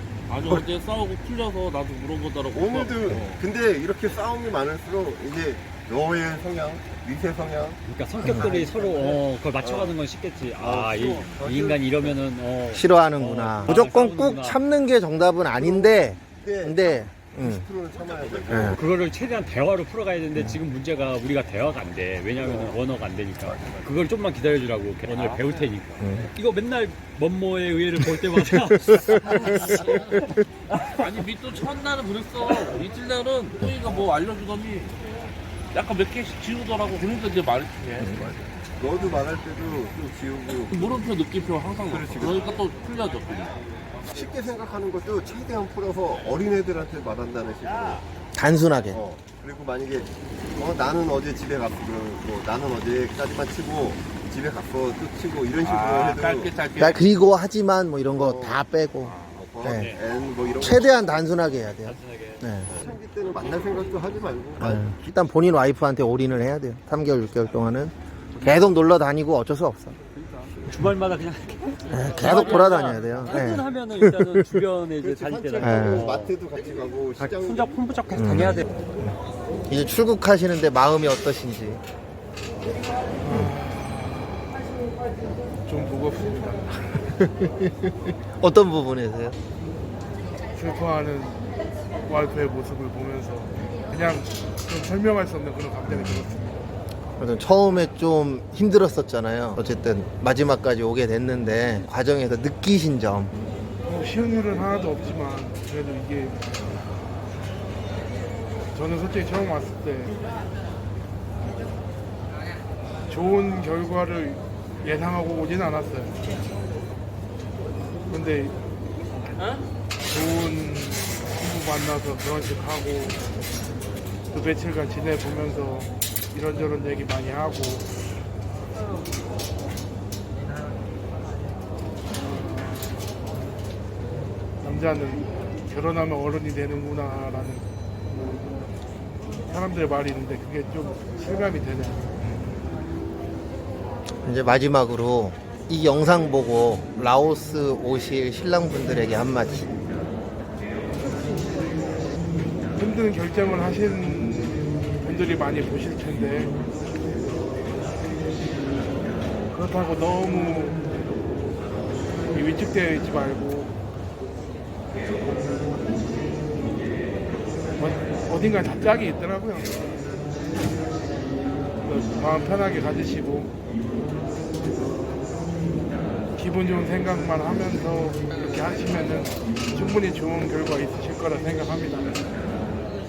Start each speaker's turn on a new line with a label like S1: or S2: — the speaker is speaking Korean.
S1: 아니 어제 싸우고 풀려서 나도 물어보더라고.
S2: 오늘도 근데 이렇게 싸움이 많을수록 이제 너의 성향, 미세 성향?
S3: 그러니까 성격들이 서로 어, 그걸 맞춰가는 건 쉽겠지. 아이
S2: 어,
S3: 이 인간 이러면은 어.
S4: 싫어하는구나.
S3: 어,
S4: 무조건 꼭
S3: 싸우는구나.
S4: 참는 게 정답은 아닌데.
S2: 근데
S4: 근데. 응.
S2: 10%는 참아야 돼
S4: 예.
S3: 그거를 최대한 대화로 풀어가야 되는데 지금 문제가 우리가 대화가 안 돼. 왜냐하면 언어가 안 되니까. 그걸 좀만 기다려주라고 언어를 배울 테니까.
S4: 음.
S3: 이거 맨날 먼모의 의회를 볼 때마다
S1: 아니 밑도 첫날은 그랬어 이틀날은 또이가 뭐 알려주더니 약간 몇 개씩 지우더라고 그러니까 이제 말했지
S2: 너도 말할 때도 좀 지우고
S1: 물음표 느낌표 항상 그렇지 그러니까 또 풀려져 그냥.
S2: 쉽게 생각하는 것도 최대한 풀어서 어린애들한테 말한다는 식으로
S4: 단순하게.
S2: 어, 그리고 만약에 어, 나는 어제 집에 갔어 뭐 나는 어제 까지만 치고 집에 갔어 또 치고 이런 식으로
S1: 아
S2: 해도
S1: 짧게 짧게
S4: 나 그리고 하지만 뭐 이런 거 다 빼고.
S2: 어,
S4: 네.
S2: N 뭐 이런 거
S4: 최대한 단순하게 해야 돼요. 네.
S2: 초창기 때는 만날 생각도 하지 말고
S4: 네. 일단 본인 와이프한테 올인을 해야 돼요. 3개월, 6개월 동안은 계속 놀러 다니고 어쩔 수 없어.
S3: 주말마다 그냥
S4: 네, 계속 돌아다녀야 돼요. 네.
S3: 퇴근하면 은 일단은 주변에 이제 다닐 때
S2: 산책하고
S4: 네.
S2: 마트도 같이 가고 시장
S3: 혼자 폰부적 계속 다녀야 돼.
S4: 이제 출국하시는데 마음이 어떠신지.
S5: 좀 무겁습니다.
S4: 어떤 부분에서요?
S5: 슬퍼하는 와이프의 모습을 보면서 그냥 좀 설명할 수 없는 그런 감정이 들었습니다.
S4: 그래서 처음에 좀 힘들었었잖아요. 어쨌든 마지막까지 오게 됐는데 과정에서 느끼신 점.
S5: 뭐 쉬운 일은 하나도 없지만 그래도 이게 저는 솔직히 처음 왔을 때 좋은 결과를 예상하고 오진 않았어요. 근데 좋은 친구 만나서 결혼식 하고 또 며칠간 지내보면서 이런저런 얘기 많이 하고 남자는 결혼하면 어른이 되는구나라는 사람들의 말이 있는데 그게 좀 실감이 되네요.
S4: 이제 마지막으로 이 영상 보고 라오스 오실 신랑분들에게 한마디.
S5: 힘든 결정을 하신 분들이 많이 보실 텐데 그렇다고 너무 위축되어 있지 말고 어, 어딘가에 다 짝이 있더라고요. 마음 편하게 가지시고 기분 좋은 생각만 하면서 이렇게 하시면은 충분히 좋은 결과 있으실 거라 생각합니다.